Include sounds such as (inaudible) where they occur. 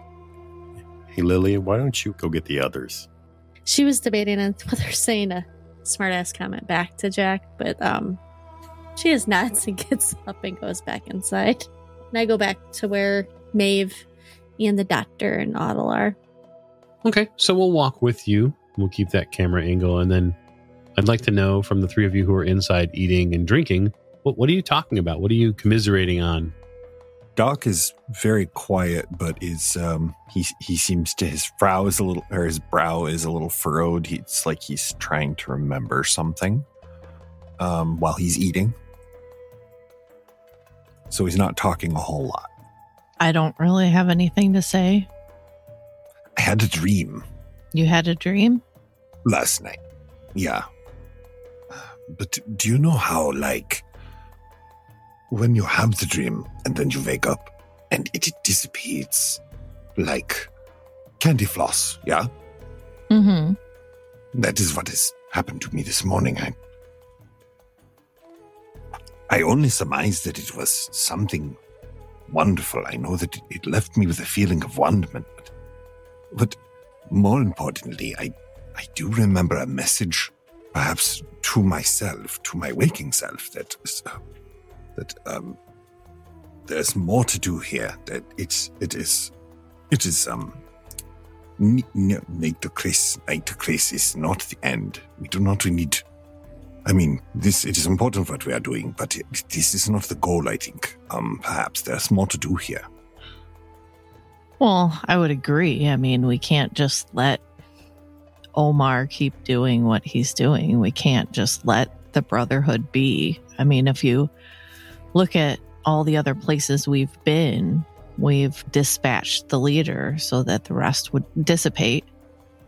Hey, Lillian, why don't you go get the others? She was debating on whether (laughs) saying a smartass comment back to Jack, but um, she is nuts and (laughs) gets up and goes back inside. And I go back to where Maeve and the doctor and Otto are. Okay, so we'll walk with you. We'll keep that camera angle. And then I'd like to know from the three of you who are inside eating and drinking, what, what are you talking about? What are you commiserating on? Doc is very quiet, but is um he he seems to his brow is a little or his brow is a little furrowed. He, it's like he's trying to remember something um while he's eating. So he's not talking a whole lot. I don't really have anything to say. I had a dream You had a dream? last night. Yeah. But do you know how like when you have the dream and then you wake up and it dissipates like candy floss, yeah? Mm-hmm. That is what has happened to me this morning. I I only surmised that it was something wonderful. I know that it, it left me with a feeling of wonderment, but, but more importantly, I I do remember a message, perhaps to myself, to my waking self, that uh, that um there's more to do here. That it's it is it is um Nitocris, Nitocris is not the end. We do not need. I mean, this it is important what we are doing, but it, this is not the goal. I think. Um, perhaps there's more to do here. Well, I would agree. I mean, we can't just let Omar keep doing what he's doing. We can't just let the Brotherhood be. I mean, if you look at all the other places we've been, we've dispatched the leader so that the rest would dissipate.